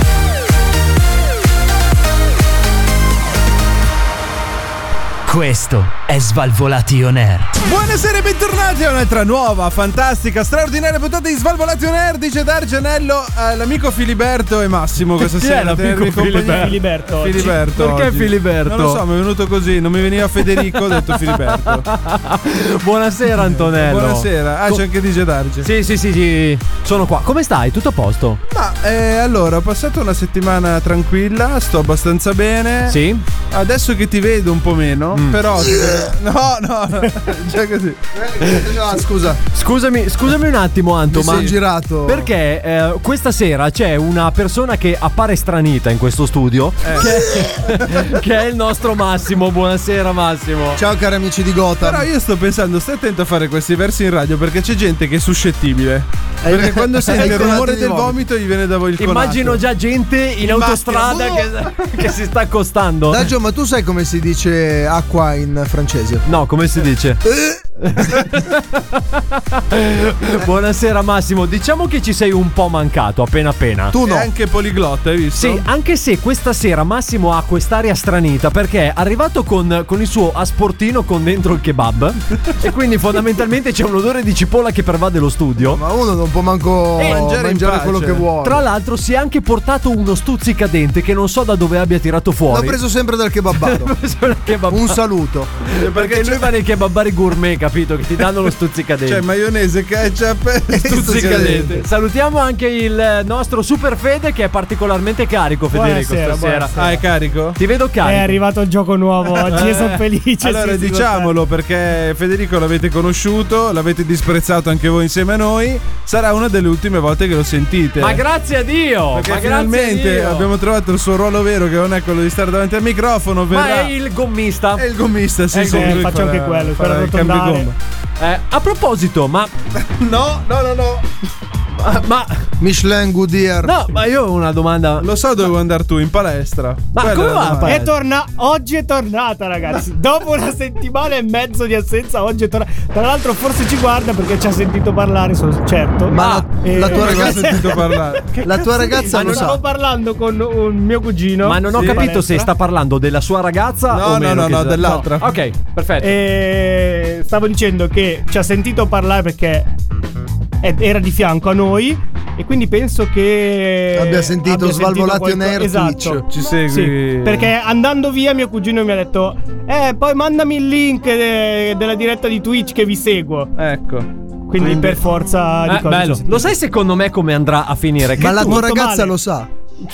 Questo è Svalvolati On Air. Buonasera e bentornati a un'altra nuova, fantastica, straordinaria puntata di Svalvolati On Air Dice Dargianello, l'amico Filiberto e Massimo questa sera l'amico Tenervi compagnia. Filiberto? Filiberto oggi. Filiberto Perché oggi. Filiberto? Non lo so, mi è venuto così, non mi veniva Federico, ho detto Filiberto Buonasera Antonello. Buonasera, ah Eh, Co- c'è anche Dice Darge Sì, sì, sì, sì, sono qua. Come stai? Tutto a posto? Ma eh, allora, ho passato una settimana tranquilla, sto abbastanza bene Sì. Mm. Adesso che ti vedo un po' meno, però... No, no, no, già così No, scusa, Scusami, scusami un attimo Anto, mi ma sono girato perché eh, questa sera c'è una persona che appare stranita in questo studio, Eh. che, che è il nostro Massimo. Buonasera Massimo. Ciao cari amici di Gotham. Però io sto pensando, stai attento a fare questi versi in radio perché c'è gente che è suscettibile. Eh, Perché quando sente il colate rumore ecco, di del vomito. vomito gli viene da voi il Immagino conato. già gente in autostrada macchina. Oh. che, che si sta accostando. Daggio, ma tu sai come si dice acqua in francese? No, come si dice? Buonasera Massimo, diciamo che ci sei un po' mancato appena appena. Tu no. È anche poliglotta, hai visto? Sì, anche se questa sera Massimo ha quest'aria stranita perché è arrivato con, con il suo asportino con dentro il kebab e quindi fondamentalmente c'è un odore di cipolla che pervade lo studio. Ma uno non può manco Eh, mangiare, mangiare in pace. quello che vuole. Tra l'altro si è anche portato uno stuzzicadente che non so da dove abbia tirato L'ho fuori. preso sempre dal kebabbaro. Solo il kebab- Un saluto. perché, lui va nei kebabari gourmet, capito? Che ti danno lo stuzzicadente. Cioè, maionese, ketchup e stuzzicadente. Salutiamo anche il nostro super Fede che è particolarmente carico Federico Buonasera, stasera. buonasera. Eh, Ah, è carico? Ti vedo È carico. arrivato il gioco nuovo oggi e sono felice. Allora sì, sì, diciamolo perché Federico l'avete conosciuto, l'avete disprezzato anche voi insieme a noi, sarà una delle ultime volte che lo sentite. ma grazie a Dio! perché ma grazie a finalmente Dio. abbiamo trovato il suo ruolo vero che non è quello di stare davanti al microfono, Ma verrà- è il gommista. È il gommista, sì, Eh, sì, eh, lui faccio farà- anche quello, farà per il cambio arrotondare. gomma. Eh, a proposito, ma. No, no, no, no. ma- Ma. Michelin Goodyear. No, ma io ho una domanda. Lo so dove vuoi andare tu, in palestra. Ma Quella è come la va la domanda. palestra? È torna- oggi è tornata, ragazzi. Dopo una settimana e mezzo di assenza, oggi è tornata. Tra l'altro, forse ci guarda perché ci ha sentito parlare, sono certo. Ma la- eh, la tua Non ragazza- ho sentito parlare. La tua ragazza Stavo lo sa. parlando con un mio cugino. Ma non ho Sì. capito se Palestra. sta parlando della sua ragazza No, o no, meno no, che- no, dell'altra. Ok, perfetto. Eh, E stavo dicendo che ci ha sentito parlare perché è- era di fianco a noi. E quindi penso che. Abbia sentito Svalvolati on air Esatto. Twitch. Ci segui? Sì, perché andando via mio cugino mi ha detto Eh, poi mandami il link eh, della diretta di Twitch che vi seguo Ecco. Quindi per forza di Eh, cose bello. ci Lo sentiamo. sai secondo me come andrà a finire? Che Ma la tu- tua molto ragazza male. lo sa.